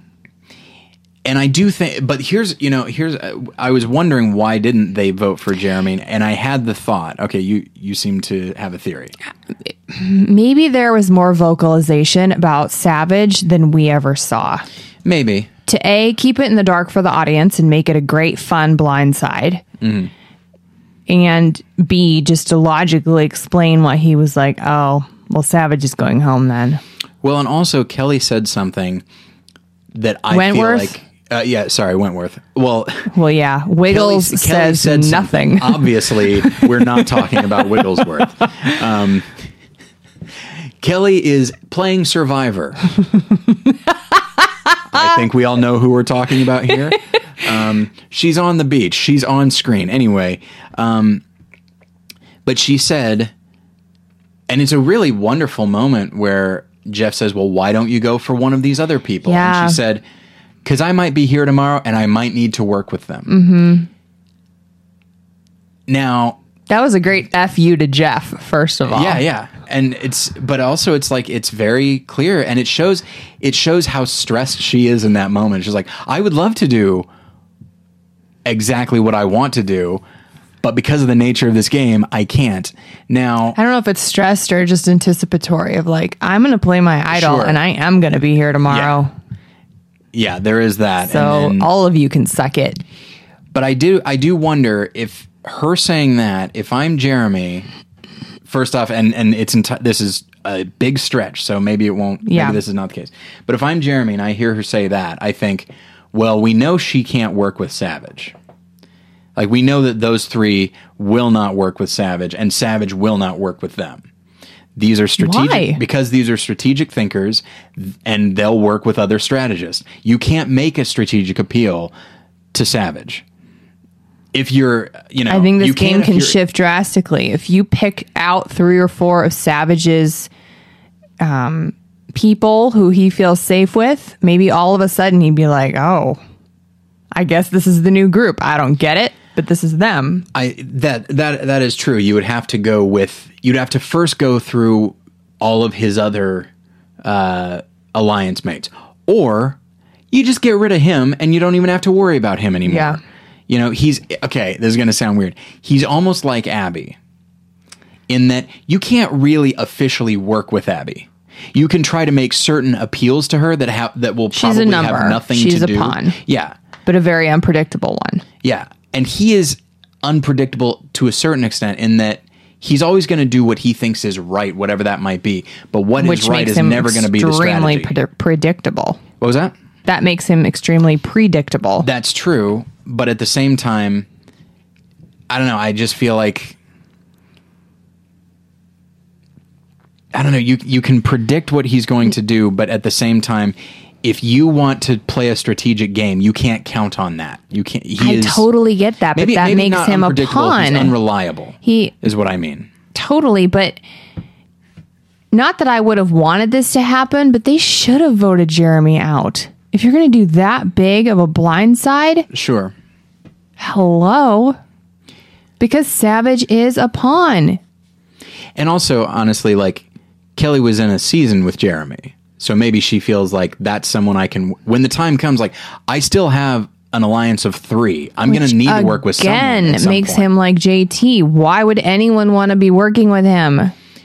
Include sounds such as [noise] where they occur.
and I do think, but here's you know here's I was wondering why didn't they vote for Jeremy, and I had the thought, okay, you you seem to have a theory. Maybe there was more vocalization about Savage than we ever saw. Maybe To A, keep it in the dark for the audience and make it a great, fun blindside. Mm-hmm. And B, just to logically explain why he was like, oh, well, Savage is going home then. Well, and also Kelly said something that I Wentworth? feel like. Uh, yeah, sorry, Wentworth. Well, [laughs] Well, yeah. Kelly, Wiggles Kelly says said uh, something. nothing. [laughs] Obviously, we're not talking about Wigglesworth. Um, Kelly is playing [laughs] Survivor. I think we all know who we're talking about [laughs] here. Um, she's on the beach. She's on screen. Anyway, um, but she said, and it's a really wonderful moment where Jeff says, Well, why don't you go for one of these other people? Yeah. And she said, Because I might be here tomorrow and I might need to work with them. Now, That was a great F you to Jeff, first of all. yeah, yeah. And it's, but also it's like, it's very clear and it shows, it shows how stressed she is in that moment. She's like, I would love to do exactly what I want to do, but because of the nature of this game, I can't. Now, I don't know if it's stressed or just anticipatory of like, I'm going to play my idol Sure. and I am going to be here tomorrow. yeah, there is that. So And then- all of you can suck it. but I do I do wonder if her saying that if I'm Jeremy first off and and it's enti- this is a big stretch so maybe it won't Yeah. maybe this is not the case but if I'm Jeremy and I hear her say that I think well we know she can't work with Savage like we know that those three will not work with Savage and Savage will not work with them these are strategic Why? because these are strategic thinkers th- and they'll work with other strategists. You can't make a strategic appeal to Savage. If you're, you know, I think this you game if can you're- shift drastically. If you pick out three or four of Savage's um, people who he feels safe with, maybe all of a sudden he'd be like, oh, I guess this is the new group. I don't get it, but this is them. I that that that is true. You would have to go with you'd have to first go through all of his other uh, alliance mates, or you just get rid of him and you don't even have to worry about him anymore. Yeah. You know, he's okay. This is going to sound weird. He's almost like Abby in that you can't really officially work with Abby. You can try to make certain appeals to her that ha- that will a probably number. have nothing She's to a do. pawn. Yeah. But a very unpredictable one. Yeah. And he is unpredictable to a certain extent in that he's always going to do what he thinks is right, whatever that might be. But what is Which right makes is him never going to be the extremely strategy. pred- predictable. what was that? That makes him extremely predictable. That's true. But at the same time, I don't know. I just feel like. I don't know. You you can predict what he's going to do, but at the same time, if you want to play a strategic game, you can't count on that. You can't. He I is, totally get that, but that makes not him a unpredictable, he's pawn. unreliable. He- is what I mean. totally, but not that I would have wanted this to happen, but they should have voted Jeremy out. If you're going to do that big of a blindside, Sure. hello. Because Savage is a pawn. And also, honestly, like Kelly was in a season with Jeremy, so maybe she feels like that's someone I can. When the time comes, like I still have an alliance of three. I'm going to need to work with someone. Again, at some makes point. him like JT. Why would anyone want to be working with him?